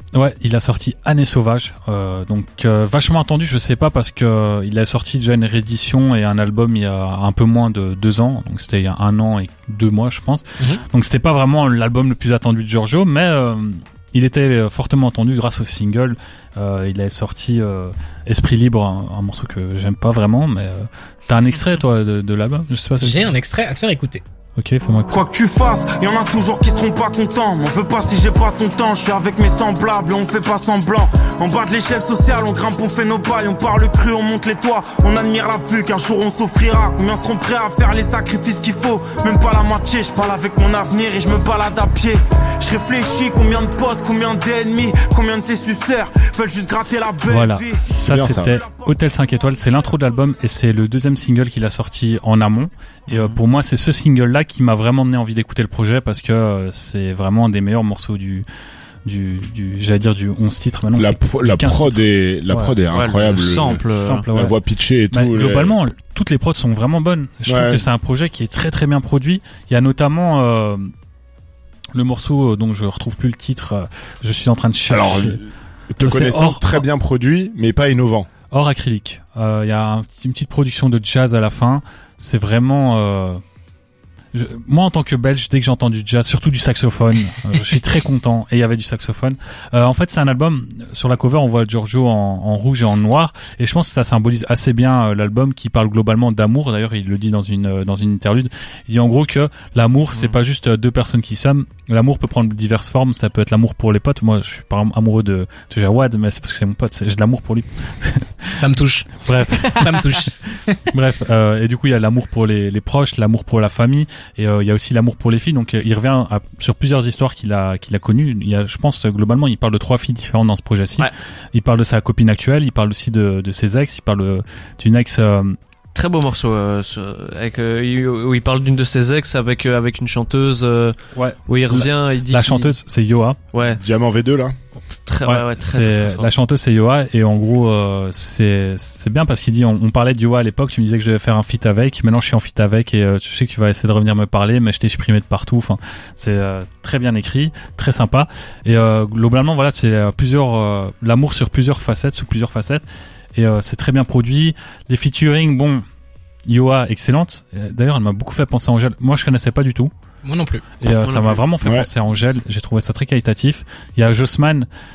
Ouais, il a sorti Année Sauvage, euh, donc euh, vachement attendu, je sais pas, parce que euh, il a sorti déjà une réédition et un album il y a un peu moins de deux ans, donc c'était il y a un an et deux mois, je pense. Mhm. Donc c'était pas vraiment l'album le plus attendu de Giorgio, mais euh, il était euh, fortement attendu grâce au single. Euh, il a sorti euh, Esprit Libre, un, un morceau que j'aime pas vraiment, mais euh, t'as un extrait toi de, de l'album, je sais pas. si- J'ai un extrait à te faire écouter. Ok, fais-moi. écouter. Quoi que tu fasses, y en a toujours qui seront pas contents. M'en veux pas si j'ai pas ton temps, je suis avec mes semblables, on fait pas semblant. En bas de l'échelle sociale, on grimpe, on fait nos pailles, on parle cru, on monte les toits, on admire la vue qu'un jour on s'offrira. Combien seront prêts à faire les sacrifices qu'il faut Même pas la moitié, je parle avec mon avenir et je me balade à pied. Je réfléchis, combien de potes, combien d'ennemis, combien de ces suceurs veulent juste gratter la belle Voilà, vie. ça bien, ça. c'était Hôtel 5 étoiles, c'est l'intro de l'album et c'est le deuxième single qu'il a sorti en amont. Et Mhm. euh, pour moi, c'est ce single-là qui m'a vraiment donné envie d'écouter le projet parce que euh, c'est vraiment un des meilleurs morceaux du, du, du j'allais dire du 11 titres. Maintenant, la, c'est pro- la 15 prod titres. est, la Ouais. prod est Ouais, le incroyable. sample, euh, simple, La ouais. voix pitchée et Bah, tout. les- globalement, toutes les prods sont vraiment bonnes. Je Ouais. trouve que c'est un projet qui est très très bien produit. Il y a notamment euh, le morceau euh, dont je retrouve plus le titre. euh, je suis en train de chercher. Alors, euh, te C'est connaissant, hors- très bien produit, mais pas innovant. hors acrylique. Euh, Il y a un petit- une petite production de jazz à la fin. C'est vraiment. euh, je- moi, en tant que Belge, dès que j'entends du jazz, surtout du saxophone, euh, je suis très content. Et il y avait du saxophone. Euh, en fait, c'est un album. Sur la cover, on voit Giorgio en, en rouge et en noir. Et je pense que ça symbolise assez bien euh, l'album qui parle globalement d'amour. D'ailleurs, il le dit dans une euh, dans une interlude. Il dit en gros que l'amour, c'est pas juste euh, deux personnes qui s'aiment. L'amour peut prendre diverses formes. Ça peut être l'amour pour les potes. Moi, je suis par exemple amoureux de, de Jawad, mais c'est parce que c'est mon pote. c'est- J'ai de l'amour pour lui. Ça me touche, Bref. ça me touche. Bref, euh, et du coup, il y a l'amour pour les, les proches, l'amour pour la famille, et euh, il y a aussi l'amour pour les filles. Donc, euh, il revient à- sur plusieurs histoires qu'il a, qu'il a connues. Il y a, je pense, euh, globalement, il parle de trois filles différentes dans ce projet-ci. Ouais. Il parle de sa copine actuelle, il parle aussi de, de ses ex, il parle euh, d'une ex. euh, Très beau morceau euh, ce- avec euh, où il parle d'une de ses ex avec euh, avec une chanteuse euh, Ouais. où il revient il dit la qu'il- chanteuse, c'est Yoa. ouais Diamant V2, là. très ouais, ouais, très, c'est- très, très fort. La chanteuse c'est Yoa et en gros euh, c'est c'est bien parce qu'il dit on, on parlait de Yoa à l'époque tu me disais que je devais faire un feat avec maintenant je suis en feat avec et euh, je sais que tu vas essayer de revenir me parler mais je t'ai supprimé de partout enfin c'est euh, très bien écrit très sympa et euh, globalement voilà c'est euh, plusieurs euh, l'amour sur plusieurs facettes sous plusieurs facettes et euh, c'est très bien produit les featuring bon Yoa excellente Euh, d'ailleurs elle m'a beaucoup fait penser à Angèle moi je connaissais pas du tout Moi non plus. et euh, Moi ça non m'a plus. vraiment fait Ouais. penser à Angèle. J'ai trouvé ça très qualitatif. Il y a Jossman